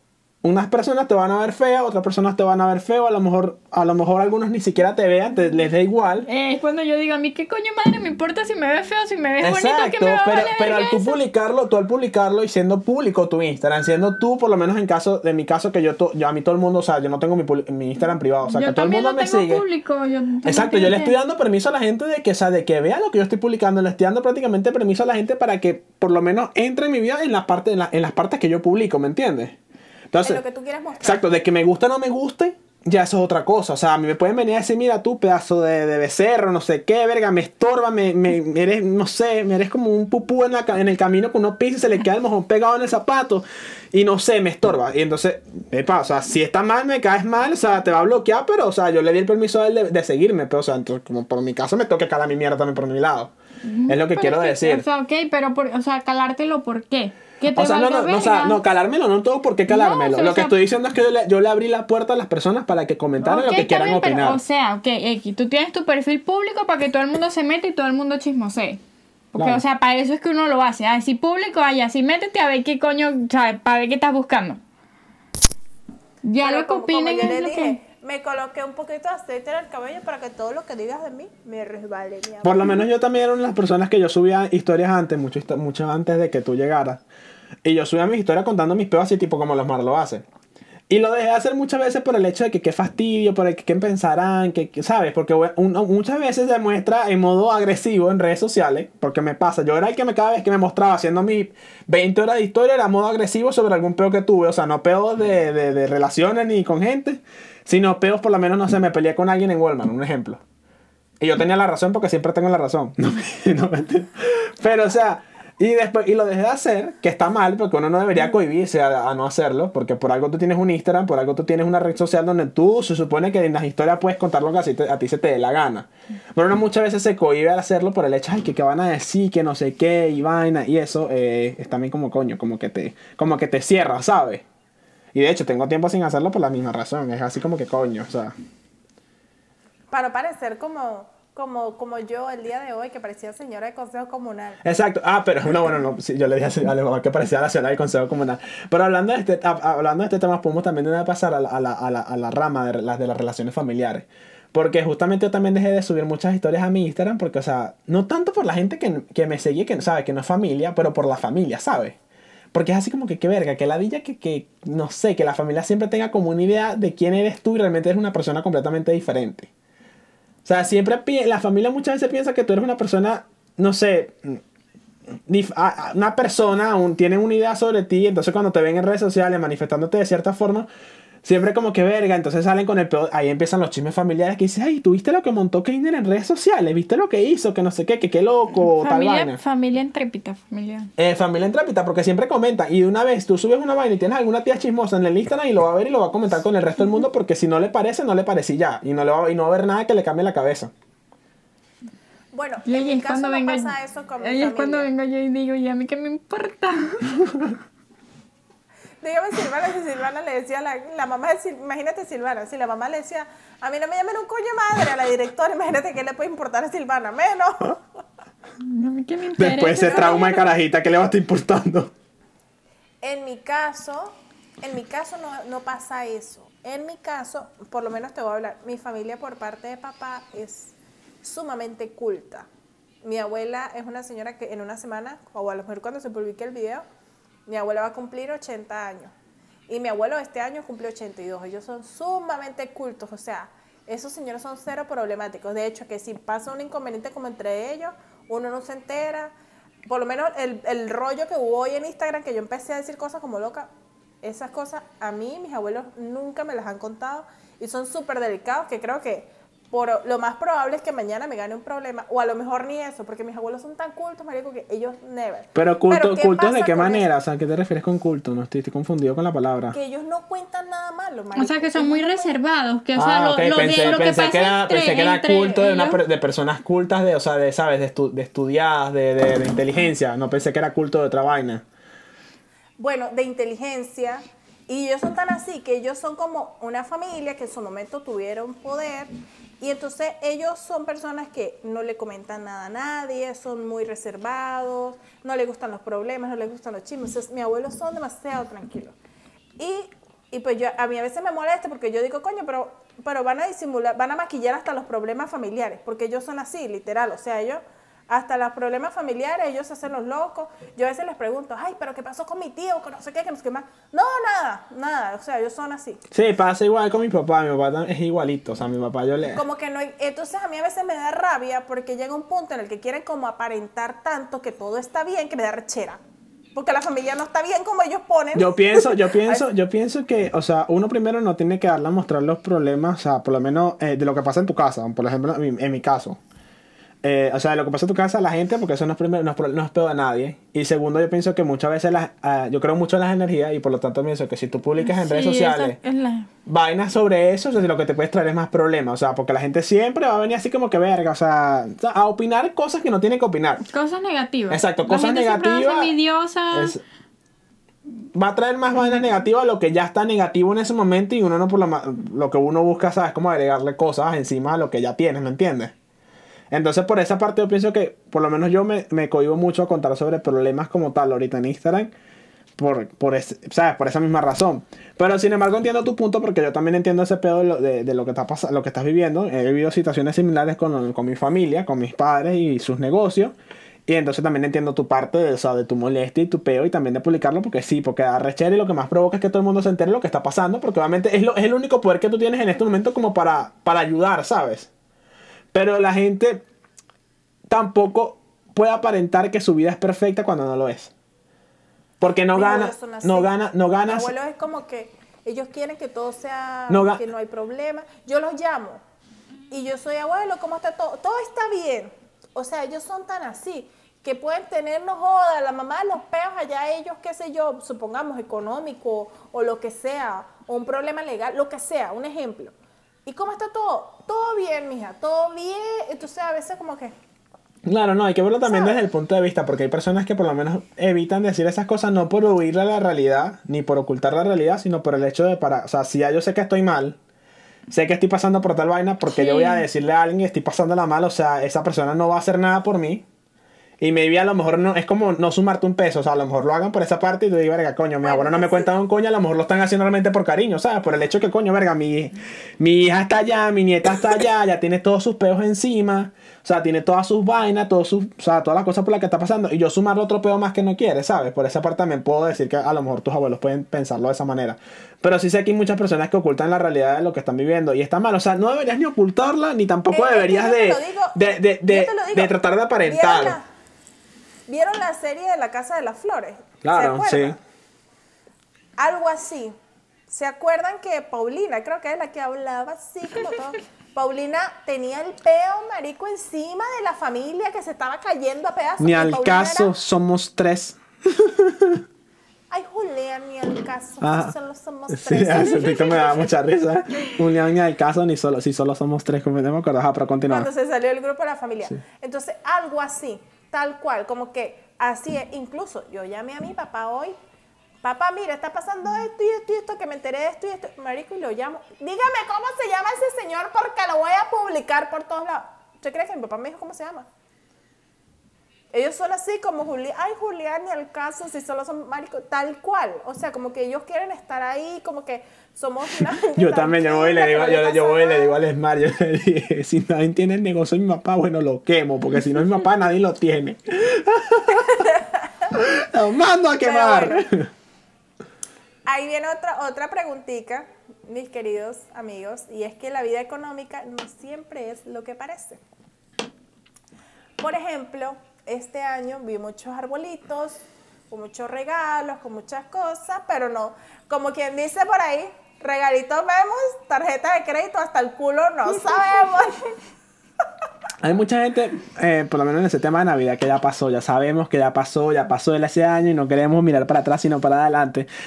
unas personas te van a ver fea, otras personas te van a ver feo, a lo mejor, a lo mejor algunos ni siquiera te vean, te, les da igual. Eh, es cuando yo digo, a mí qué coño madre me importa si me ves feo, si me ves bonito, que me va a pero, valer pero al tú eso? publicarlo, tú al publicarlo y siendo público tu Instagram, siendo tú, por lo menos en caso, de mi caso, que yo, to- yo a mí todo el mundo, o sea, yo no tengo mi, mi Instagram privado, o sea, yo que todo el mundo lo me tengo sigue. público. Yo Exacto, yo le estoy dando permiso a la gente de que, o sea, de que vea lo que yo estoy publicando, le estoy dando prácticamente permiso a la gente para que por lo menos entre en mi vida en las partes, en, la- en las partes que yo publico, ¿me entiendes? Entonces, En lo que tú quieras mostrar. exacto, de que me guste o no me guste, ya eso es otra cosa. O sea, a mí me pueden venir a decir, mira tú, pedazo de, de becerro, no sé qué, verga, me estorba, me, me, me eres, no sé, me eres como un pupú en, la en el camino que uno pisa y se le queda el mojón pegado en el zapato. Y no sé, me estorba. Y entonces, epa, o sea, si está mal, me caes mal, o sea, te va a bloquear, pero, o sea, yo le di el permiso a él de, de seguirme. Pero, o sea, entonces, como por mi caso, me toca calar mi mierda también por mi lado. Es lo que Pero quiero es que, decir. O sea, ok, pero, por, o sea, calártelo, ¿por qué? Que te O sea, no, no, no, o sea, verga. no, calármelo, no tengo por qué calármelo. No, lo que sea- estoy diciendo es que yo le, yo le abrí la puerta a las personas para que comentaran lo que quieran pero, opinar. o sea, ok, X, tú tienes tu perfil público para que todo el mundo se meta y todo el mundo chismosee. Porque, Claro. o sea, para eso es que uno lo hace. Ah, si público, ay, así métete a ver qué coño, ¿sabes? Para ver qué estás buscando. Ya Pero lo que como- como opinen yo es le lo dije, que... me coloqué un poquito de aceite en el cabello para que todo lo que digas de mí me resbale, mi amor. Por lo menos yo también era una de las personas que yo subía historias antes, mucho, mucho antes de que tú llegaras. Y yo subía mis historias contando mis peos así tipo como los Mar lo hacen. Y lo dejé de hacer muchas veces por el hecho de que qué fastidio, por el que qué pensarán, que, que, ¿sabes? Porque uno muchas veces se muestra en modo agresivo en redes sociales, porque me pasa, yo era el que me cada vez que me mostraba haciendo mis 20 horas de historia era modo agresivo sobre algún peo que tuve, o sea, no peos de, de, de relaciones ni con gente, sino peos por lo menos, no sé, me peleé con alguien en Walmart, un ejemplo. Y yo tenía la razón porque siempre tengo la razón. No, no. Pero, o sea, y después, y lo dejé de hacer, que está mal, porque uno no debería cohibirse a, a no hacerlo, porque por algo tú tienes un Instagram, por algo tú tienes una red social donde tú se supone que en las historias puedes contar lo que a ti se te dé la gana. Pero uno muchas veces se cohibe al hacerlo por el hecho, ay, que, que van a decir, que no sé qué, y vaina, y eso eh, es también como coño, como que te, como que te cierra, ¿sabes? Y de hecho, tengo tiempo sin hacerlo por la misma razón, es así como que coño, o sea. Para parecer como, como, como yo el día de hoy, que parecía señora de consejo comunal. Exacto. Ah, pero no, bueno, no, sí, yo le dije a Alemán que parecía la ciudad del Consejo Comunal. Pero hablando de este, a- hablando de este tema, podemos también de una vez pasar a la, a la, a la, a la rama de las de las relaciones familiares. Porque justamente yo también dejé de subir muchas historias a mi Instagram, porque, o sea, no tanto por la gente que, que me sigue, que sabe que no es familia, pero por la familia, ¿sabes? Porque es así como que, qué verga, que la villa que, que, no sé, que la familia siempre tenga como una idea de quién eres tú y realmente eres una persona completamente diferente. O sea, siempre la familia muchas veces piensa que tú eres una persona, no sé, a- una persona, un, tienen una idea sobre ti, entonces cuando te ven en redes sociales manifestándote de cierta forma, siempre como que verga, entonces salen con el peor, ahí empiezan los chismes familiares que dices, ay, ¿tuviste lo que montó Keiner en redes sociales? ¿Viste lo que hizo? Que no sé qué, que qué loco, tal Familia, vaina. familia intrépida, familia. Eh, familia entrépita, porque siempre comentan. Y de una vez tú subes una vaina y tienes alguna tía chismosa en el Instagram y lo va a ver y lo va a comentar con el resto del mundo porque si no le parece, no le parece y ya. Y no, le va, y no va a haber nada que le cambie la cabeza. Bueno, Y en ahí mi caso cuando no vengo, pasa eso con mi ahí es cuando vengo yo y digo, ¿y a mí qué me importa? Dígame Silvana, si Silvana le decía, la, la mamá de Sil- imagínate Silvana, si la mamá le decía, a mí no me llamen un coño madre a la directora, imagínate qué le puede importar a Silvana, menos. ¿A mí qué me interesa? Después ese trauma de carajita que le va a estar importando. En mi caso, en mi caso no, no pasa eso. En mi caso, por lo menos te voy a hablar, mi familia por parte de papá es sumamente culta. Mi abuela es una señora que en una semana, o a lo mejor cuando se publique el video, mi abuela va a cumplir 80 años. Y mi abuelo este año cumple 82. Ellos son sumamente cultos, o sea, esos señores son cero problemáticos. De hecho, que si pasa un inconveniente como entre ellos, uno no se entera. Por lo menos el, el rollo que hubo hoy en Instagram, que yo empecé a decir cosas como loca, esas cosas a mí, mis abuelos nunca me las han contado y son súper delicados que creo que por, lo más probable es que mañana me gane un problema o a lo mejor ni eso, porque mis abuelos son tan cultos, marico, que ellos never. Pero culto, ¿qué cultos de qué manera, eso? o sea, ¿a qué te refieres con culto? No estoy, estoy confundido con la palabra. Que ellos no cuentan nada malo, O marico. sea, que son muy reservados, que o sea, Ah, lo, ok, lo, de- pensé, lo que pensé pasa que era, entre, pensé que era entre culto de, una de personas cultas, de, o sea, de, ¿sabes? De, estu- de estudiadas, de, de- de inteligencia. No pensé que era culto de otra vaina. bueno, de inteligencia. Y ellos son tan así que ellos son como una familia que en su momento tuvieron poder. Y entonces ellos son personas que no le comentan nada a nadie, son muy reservados, no les gustan los problemas, no les gustan los chismes. Entonces, mi abuelo son demasiado tranquilos. Y Y pues yo, a mí a veces me molesta porque yo digo, coño, pero, pero van a disimular, van a maquillar hasta los problemas familiares, porque ellos son así, literal. O sea, ellos, hasta los problemas familiares, ellos se hacen los locos. Yo a veces les pregunto, ay, pero ¿qué pasó con mi tío? Que no sé qué, que no sé qué más. No, nada, nada. O sea, ellos son así. Sí, pasa igual con mi papá. Mi papá es igualito. O sea, mi papá yo le. Como que no hay- entonces a mí a veces me da rabia porque llega un punto en el que quieren como aparentar tanto que todo está bien que me da rechera. Porque la familia no está bien como ellos ponen. Yo pienso, yo pienso, yo pienso que, o sea, uno primero no tiene que darle a mostrar los problemas, o sea, por lo menos eh, de lo que pasa en tu casa, por ejemplo, en mi, en mi caso. Eh, o sea, lo que pasa en tu casa, la gente, porque eso no es, primero, no es, no es peor de nadie. Y segundo, yo pienso que muchas veces, las, ah, yo creo mucho en las energías y por lo tanto pienso que si tú publicas en redes sociales la- vainas sobre eso, o sea, lo que te puedes traer es más problemas. O sea, porque la gente siempre va a venir así como que verga, o sea, a opinar cosas que no tiene que opinar. Cosas negativas. Exacto, La cosas gente va negativas. Es- va a traer más vainas negativas a lo que ya está negativo en ese momento y uno no por lo, lo que uno busca, ¿sabes? Como agregarle cosas encima a lo que ya tienes, ¿me entiendes? Entonces por esa parte yo pienso que por lo menos yo me, me cohibo mucho a contar sobre problemas como tal ahorita en Instagram. Por, por, ese- ¿sabes? por esa misma razón. Pero sin embargo entiendo tu punto porque yo también entiendo ese pedo de lo, de, lo que está lo que estás viviendo. He vivido situaciones similares con, con mi familia, con mis padres y sus negocios. Y entonces también entiendo tu parte de, o de tu molestia y tu peo y también de publicarlo porque sí, porque da rechera y lo que más provoca es que todo el mundo se entere lo que está pasando porque obviamente es, lo, es el único poder que tú tienes en este momento como para, para ayudar, ¿sabes? Pero la gente tampoco puede aparentar que su vida es perfecta cuando no lo es. Porque no gana, no gana, no Mi ganas. abuelo es como que ellos quieren que todo sea, No que no hay problema. Yo los llamo y yo soy abuelo, ¿cómo está todo? Todo está bien. O sea, ellos son tan así que pueden tenernos joda, la mamá de los peos allá ellos, qué sé yo, supongamos económico o lo que sea, o un problema legal, lo que sea, un ejemplo. ¿Y cómo está todo? Todo bien, mija, todo bien. Entonces a veces como que, Claro, no, hay que verlo también ¿Sabes? desde el punto de vista, porque hay personas que por lo menos evitan decir esas cosas no por huirle a la realidad, ni por ocultar la realidad, sino por el hecho de para, o sea, si ya yo sé que estoy mal, sé que estoy pasando por tal vaina, porque Sí. yo voy a decirle a alguien que estoy pasándola mal, o sea, esa persona no va a hacer nada por mí. Y maybe a lo mejor no, es como no sumarte un peso, o sea, a lo mejor lo hagan por esa parte y tú digas, verga, coño, mi abuelo no me cuenta un coño, a lo mejor lo están haciendo realmente por cariño, ¿sabes? Por el hecho que, coño, verga, mi, mi hija está allá, mi nieta está allá, ya tiene todos sus peos encima, o sea, tiene todas sus vainas, todos sus, o sea, todas las cosas por las que está pasando, y yo sumarle otro peo más que no quiere, ¿sabes? Por esa parte también puedo decir que a lo mejor tus abuelos pueden pensarlo de esa manera. Pero sí sé que hay muchas personas que ocultan la realidad de lo que están viviendo, y está mal, o sea, no deberías ni ocultarla, ni tampoco Eh, que deberías de, digo, de, de, de- tratar de ¿Vieron aparentar. ¿Vieron la serie de la Casa de las Flores? ¿Se Claro, acuerdan? sí. Algo así. ¿Se acuerdan que Paulina, creo que es la que hablaba así como todo? Paulina tenía el peo marico encima de la familia que se estaba cayendo a pedazos. Ni al Paulina caso, era, somos tres. Ay, Julián, ni al caso. Ah, Solo somos Sí, tres. ese TikTok me da mucha risa. León ni al caso, ni solo, si solo somos tres, como no me acuerdo. Ajá, pero continúa. cuando se salió el grupo de la familia. Sí. Entonces, algo así, tal cual, como que así es. Incluso yo llamé a mi papá hoy. Papá, mira, está pasando esto y esto y esto, que me enteré de esto y esto. Marico, y lo llamo. Dígame cómo se llama ese señor porque lo voy a publicar por todos lados. ¿Usted cree que mi papá me dijo cómo se llama? Ellos son así como Julián, ay Julián, ni al caso, si solo son marico, tal cual. O sea, como que ellos quieren estar ahí, como que somos una Yo también, yo voy y le digo, yo, yo voy y le digo al Smart, yo le dije, si nadie tiene el negocio de mi papá, bueno, lo quemo, porque si no es mi papá, nadie lo tiene. lo mando a quemar. bueno. Ahí viene otra, otra preguntita, mis queridos amigos, y es que la vida económica no siempre es lo que parece. Por ejemplo, este año vi muchos arbolitos, con muchos regalos, con muchas cosas, pero no, como quien dice por ahí, regalitos vemos, tarjeta de crédito hasta el culo no sabemos. Hay mucha gente, eh, por lo menos en ese tema de Navidad, que ya pasó, ya sabemos que ya pasó, ya pasó el ese año y no queremos mirar para atrás, sino para adelante.